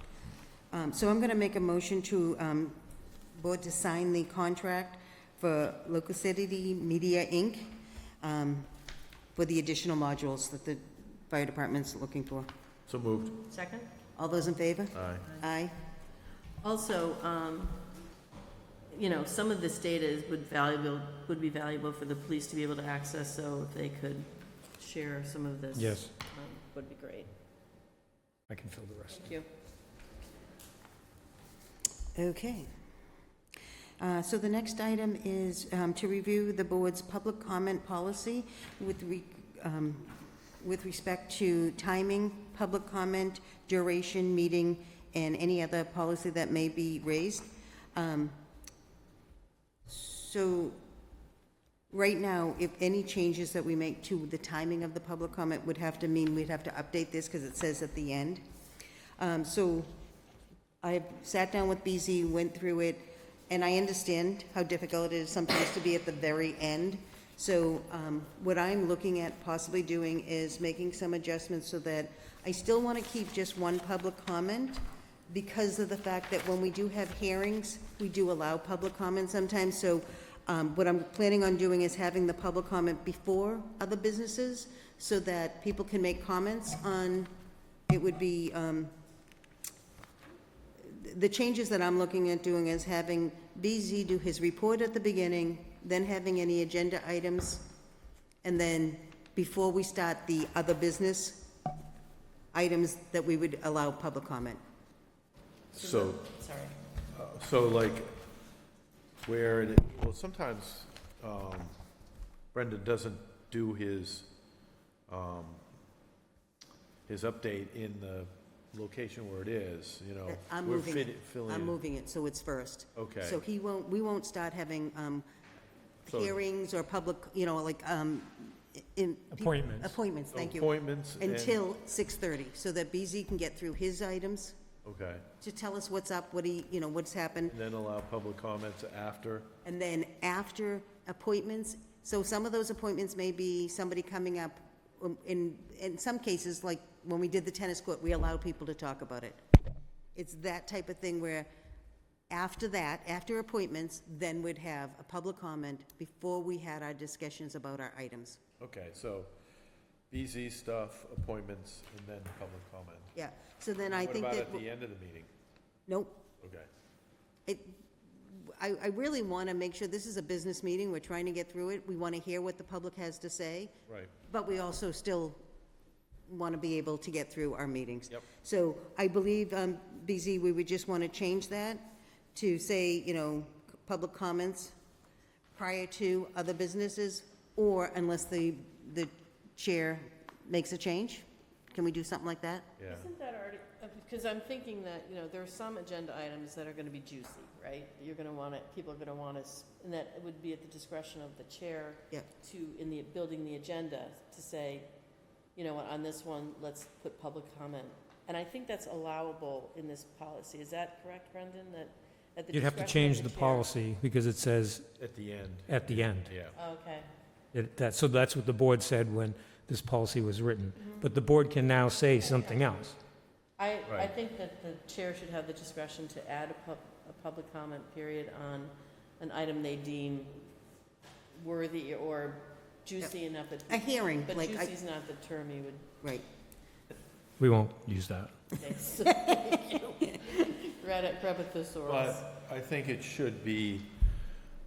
Um, so I'm gonna make a motion to, um, board to sign the contract for Local City Media, Inc., um, for the additional modules that the fire department's looking for. So moved. second? All those in favor? Aye. Aye. Also, um, you know, some of this data is, would valuable, would be valuable for the police to be able to access, so if they could share some of this. Yes, um, Would be great. I can fill the rest. Thank you. Okay. Uh, So the next item is um, to review the board's public comment policy with, re- um, with respect to timing, public comment, duration, meeting, and any other policy that may be raised. Um, So right now, if any changes that we make to the timing of the public comment would have to mean we'd have to update this because it says at the end. Um, So I sat down with BZ, went through it, and I understand how difficult it is sometimes to be at the very end. So um, what I'm looking at possibly doing is making some adjustments so that I still want to keep just one public comment because of the fact that when we do have hearings, we do allow public comment sometimes. So um, what I'm planning on doing is having the public comment before other businesses so that people can make comments on, it would be, um, the changes that I'm looking at doing is having BZ do his report at the beginning, then having any agenda items, and then before we start the other business, items that we would allow public comment. So, Sorry. so like, where, it well, sometimes um, Brendan doesn't do his, um, his update in the location where it is, you know. Uh, I'm We're moving fit- it. filling I'm in. moving it, so it's first. Okay. So he won't, we won't start having um, So- hearings or public, you know, like, um, in. Appointments. Appointments, thank you. Appointments and. Until 6:30, so that BZ can get through his items Okay, to tell us what's up, what he, you know, what's happened. and then allow public comments after. And then after appointments, so some of those appointments may be somebody coming up, um, in, in some cases, like when we did the tennis court, we allowed people to talk about it. It's that type of thing where after that, after appointments, then we'd have a public comment before we had our discussions about our items. Okay, so BZ stuff, appointments, and then public comment. Yeah, so then I think What that, about at the end of the meeting? nope, Okay. it, I, I really want to make sure, this is a business meeting, we're trying to get through it, we want to hear what the public has to say. Right. But we also still want to be able to get through our meetings. Yep. So I believe, um, BZ, we would just want to change that to say, you know, public comments prior to other businesses, or unless the, the chair makes a change. Can we do something like that? Yeah. Isn't that already, uh, because I'm thinking that, you know, there are some agenda items that are gonna be juicy, right? You're gonna want it, people are gonna want us, and that would be at the discretion of the chair Yep. to, in the, building the agenda, to say, you know what, on this one, let's put public comment. And I think that's allowable in this policy. Is that correct, Brendan, that at the You'd have discretion to of change the chair? policy because it says At the end, at the end. yeah. Oh, Okay, It- that- So that's what the board said when this policy was written. But the board can now say something else. I, I Right. think that the chair should have the discretion to add a pub, a public comment period on an item they deem worthy or juicy enough. that- A hearing, But like, I- juicy's not the term you would Right. We won't use that. say. so thank you. Grab it, grab a thesaurus. But I think it should be